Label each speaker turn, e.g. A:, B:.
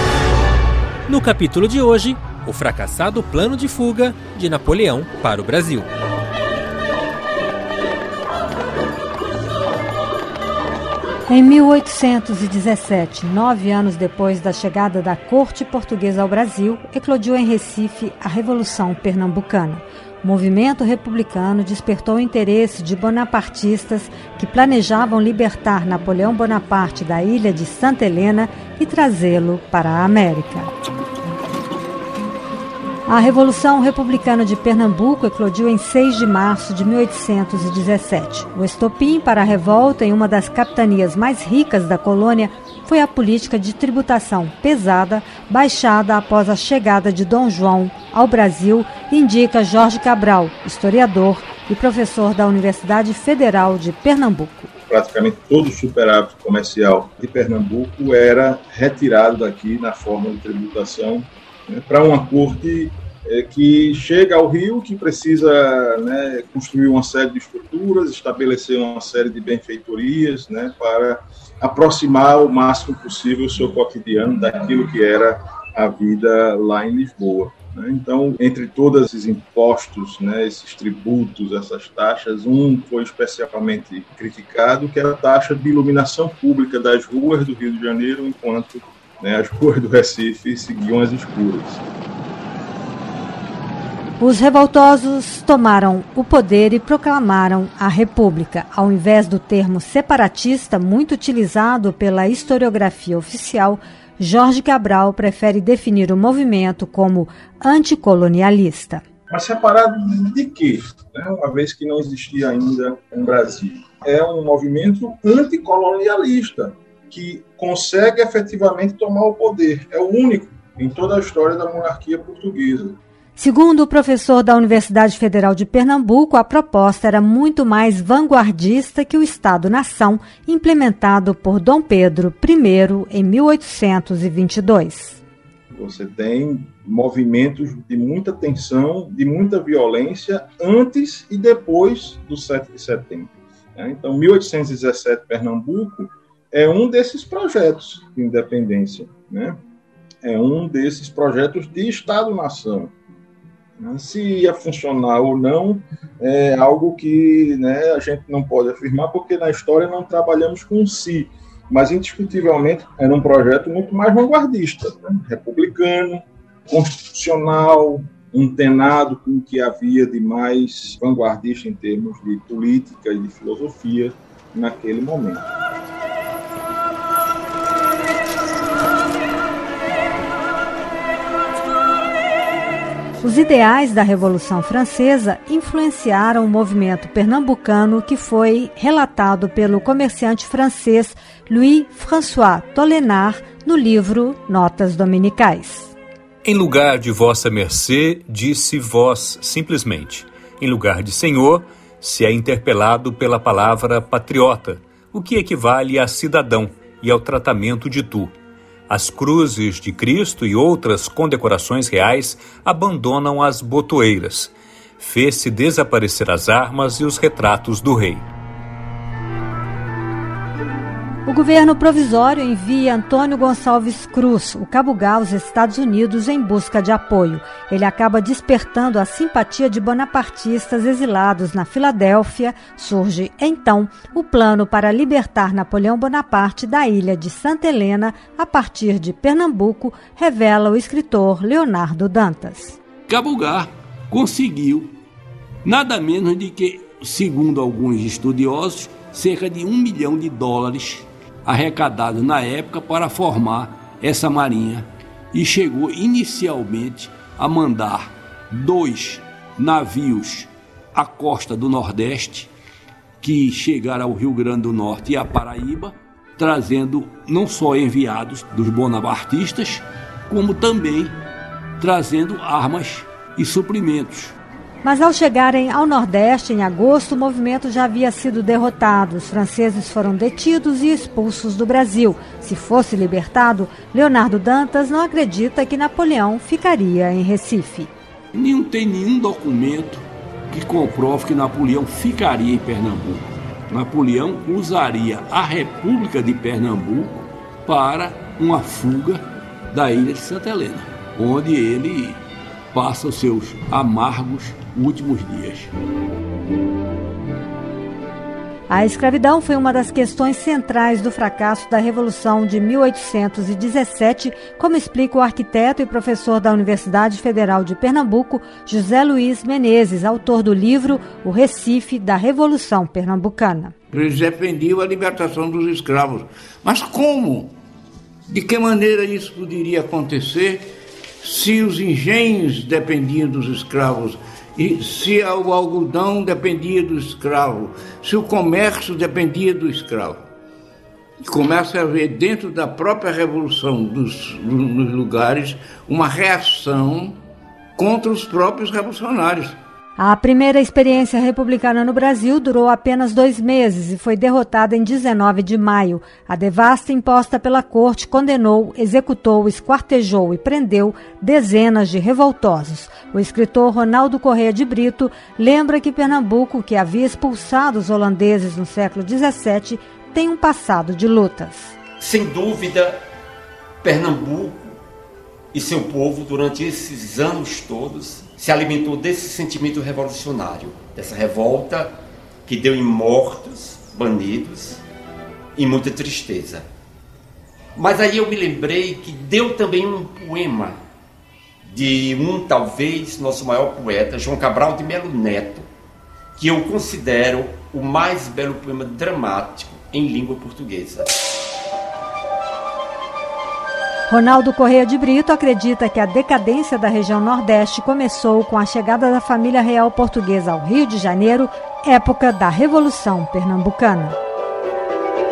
A: No capítulo de hoje, o fracassado plano de fuga de Napoleão para o Brasil.
B: Em 1817, nove anos depois da chegada da corte portuguesa ao Brasil, eclodiu em Recife a Revolução Pernambucana. O movimento republicano despertou o interesse de bonapartistas que planejavam libertar Napoleão Bonaparte da ilha de Santa Helena e trazê-lo para a América. A Revolução Republicana de Pernambuco eclodiu em 6 de março de 1817. O estopim para a revolta em uma das capitanias mais ricas da colônia foi a política de tributação pesada baixada após a chegada de Dom João ao Brasil, indica Jorge Cabral, historiador e professor da Universidade Federal de Pernambuco
C: praticamente todo o superávit comercial de Pernambuco era retirado daqui na forma de tributação né, para uma corte é, que chega ao Rio, que precisa né, construir uma série de estruturas, estabelecer uma série de benfeitorias né, para aproximar o máximo possível o seu cotidiano daquilo que era a vida lá em Lisboa. Né. Então, entre todos esses impostos, né, esses tributos, essas taxas, um foi especialmente criticado, que era a taxa de iluminação pública das ruas do Rio de Janeiro, enquanto né, as ruas do Recife seguiam as escuras.
B: Os revoltosos tomaram o poder e proclamaram a República, ao invés do termo separatista, muito utilizado pela historiografia oficial. Jorge Cabral prefere definir o movimento como anticolonialista.
C: Mas separado de quê? Né? Uma vez que não existia ainda um Brasil. É um movimento anticolonialista que consegue efetivamente tomar o poder. É o único em toda a história da monarquia portuguesa.
B: Segundo o professor da Universidade Federal de Pernambuco, a proposta era muito mais vanguardista que o Estado-nação implementado por Dom Pedro I em 1822.
C: Você tem movimentos de muita tensão, de muita violência antes e depois do 7 de setembro. Né? Então, 1817, Pernambuco é um desses projetos de independência, né? É um desses projetos de Estado-nação né? Se ia funcionar ou não é algo que né, a gente não pode afirmar, porque na história não trabalhamos com si. Mas, indiscutivelmente, era um projeto muito mais vanguardista, né? republicano, constitucional, antenado com o que havia de mais vanguardista em termos de política e de filosofia naquele momento.
B: Os ideais da Revolução Francesa influenciaram o movimento pernambucano que foi relatado pelo comerciante francês Louis-François Tolenard no livro Notas Dominicais.
D: Em lugar de vossa mercê, disse vós simplesmente. Em lugar de senhor, se é interpelado pela palavra patriota, o que equivale a cidadão e ao tratamento de tu as cruzes de Cristo e outras condecorações reais abandonam as botoeiras. Fez-se desaparecer as armas e os retratos do rei.
B: O governo provisório envia Antônio Gonçalves Cruz, o Cabugá, aos Estados Unidos em busca de apoio. Ele acaba despertando a simpatia de bonapartistas exilados na Filadélfia. Surge, então, o plano para libertar Napoleão Bonaparte da ilha de Santa Helena a partir de Pernambuco, revela o escritor Leonardo Dantas.
E: Cabugá conseguiu nada menos de que, segundo alguns estudiosos, cerca de um milhão de dólares arrecadado na época para formar essa marinha e chegou inicialmente a mandar dois navios à costa do Nordeste que chegaram ao Rio Grande do Norte e à Paraíba, trazendo não só enviados dos bonapartistas, como também trazendo armas e suprimentos.
B: Mas ao chegarem ao Nordeste em agosto, o movimento já havia sido derrotado. Os franceses foram detidos e expulsos do Brasil. Se fosse libertado, Leonardo Dantas não acredita que Napoleão ficaria em Recife.
E: Não tem nenhum documento que comprove que Napoleão ficaria em Pernambuco. Napoleão usaria a República de Pernambuco para uma fuga da ilha de Santa Helena, onde ele passa os seus amargos últimos dias.
B: A escravidão foi uma das questões centrais do fracasso da Revolução de 1817, como explica o arquiteto e professor da Universidade Federal de Pernambuco, José Luiz Menezes, autor do livro O Recife da Revolução Pernambucana.
F: Eles defendiam a libertação dos escravos. Mas como? De que maneira isso poderia acontecer se os engenhos dependiam dos escravos? E se o algodão dependia do escravo, se o comércio dependia do escravo. Começa a haver dentro da própria revolução dos, nos lugares uma reação contra os próprios revolucionários.
B: A primeira experiência republicana no Brasil durou apenas dois meses e foi derrotada em 19 de maio. A devasta imposta pela corte condenou, executou, esquartejou e prendeu dezenas de revoltosos. O escritor Ronaldo Correia de Brito lembra que Pernambuco, que havia expulsado os holandeses no século XVII, tem um passado de lutas.
G: Sem dúvida, Pernambuco e seu povo, durante esses anos todos, se alimentou desse sentimento revolucionário, dessa revolta que deu em mortos, banidos e muita tristeza. Mas aí eu me lembrei que deu também um poema de um, talvez, nosso maior poeta, João Cabral de Melo Neto, que eu considero o mais belo poema dramático em língua portuguesa.
B: Ronaldo Correia de Brito acredita que a decadência da região Nordeste começou com a chegada da família real portuguesa ao Rio de Janeiro, época da Revolução Pernambucana.